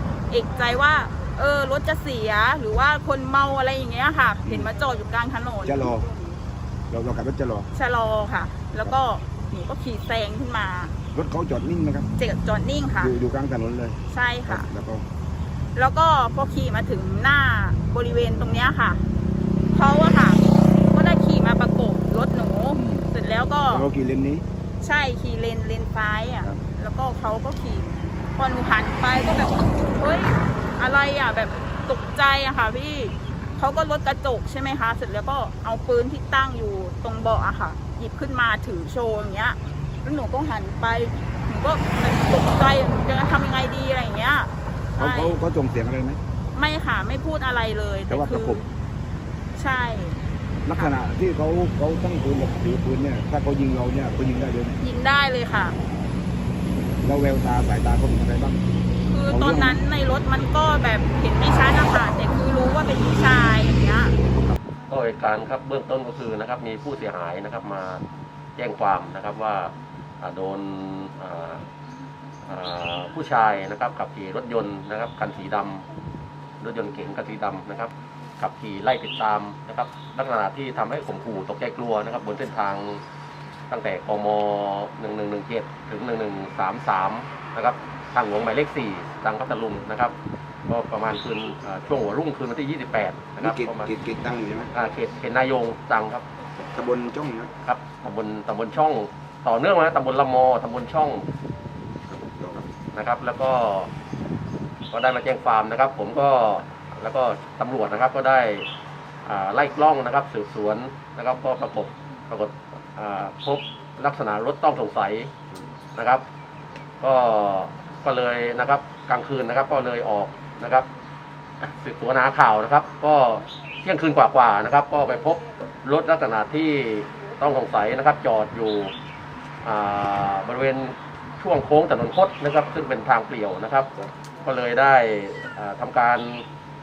เอกใจว่า เออรถจะเสียหรือว่าคนเมาอะไรอย่างเงี้ยค่ะ เห็นมาจอดอยู่กลางถนนจะรอเราเราขับรถจะรอชะลอค่ะ แล้วก็หนูก็ขี่แซงขึ้นมา รถเขาจอดนิ่งไหมครับเจอจอดนิ่งค่ะ อยู่อยู่กลางถนนเลย ใช่ค่ะ แล้วก็แล้วก็พอขี่มาถึงหน้าบริเวณตรงเนี้ยค่ะเขาอะค่ะ ก็ได้ขี่มาประกบรถหนูเสร็จแล้วก็เรากี่เลนนี้ ใช่ขี่เลนเลนซ้ายอะครับแล้วก็เขาก็ขี่พอหนูหันไปก็แบบเฮ้ยอะไรอะแบบตกใจอะค่ะพี่เขาก็ลดกระจกใช่ไหมคะ เสร็จแล้วก็เอาปืนที่ตั้งอยู่ตรงเบาะอะค่ะ หยิบขึ้นมาถือโชว์อย่างเงี้ย แล้วหนูก็หันไปหนูก็แบบตกใจหนูจะทำยังไงดีอะไรอย่างเงี้ยเขาใช่เขาเขาส่งเสียงอะไรไหมไม่ค่ะไม่พูดอะไรเลยแต่ว่าประกบใช่ ลักษณะที่เขาเขาตั้งปืนกับถือปืนเนี่ยถ้าเขายิงเราเนี่ยเขายิงได้เลยไหมยิงได้เลยค่ะ เราแววตาสายตาเขาเป็นอะไรบ้าง คือตอนนั้นในรถมันก็แบบเห็นไม่ชัดนะคะแต่คือรู้ว่าเป็นผู้ชายอย่างเงี้ย ก็เหตุการณ์ครับเบื้องต้นก็คือนะครับมีผู้เสียหายนะครับมาแจ้งความนะครับว่าอ่า โดนอ่าอ่าผู้ชายนะครับขับขี่รถยนต์นะครับคันสีดำรถยนต์เก๋งคันสีดำนะครับขับขี่ไล่ติดตามนะครับลักษณะที่ทำให้ข่มขู่ตกใจกลัวนะครับ บนเส้นทางตั้งแต่กม1117ถึง1133นะครับทางหลวงหมายเลข4ทางพัทลุงนะครับก็ประมาณคืนอ่าช่วงหัวรุ่งคืนวันที่ 28 นะคนี่รับเกตประมาณเกตเกตตั้งอยู่ใช่ไหมอ่าเขตเขตนายงจังครับตำบลจ้องนะครับตำบลตำบลช่อง ต่อเนื่องมาตำบลละมอตำบลช่องนะครับ แล้วก็ก็ได้มาแจ้งความนะครับ ผมก็แล้วก็ตำรวจนะครับก็ได้ไล่กล้องนะครับ สืบสวนนะครับ ก็ประกบปรากฏพบลักษณะรถต้องสงสัยนะครับ ก็ก็เลยนะครับกลางคืนนะครับ ก็เลยออกนะครับสืบสวนหาข่าวนะครับ ก็เที่ยงคืนกว่าๆนะครับ ก็ไปพบรถลักษณะที่ต้องสงสัยนะครับ จอดอยู่ บริเวณช่วงโค้งถนนคดนะครับ ซึ่งเป็นทางเปลี่ยวนะครับ ก็เลยได้อ่าทำการ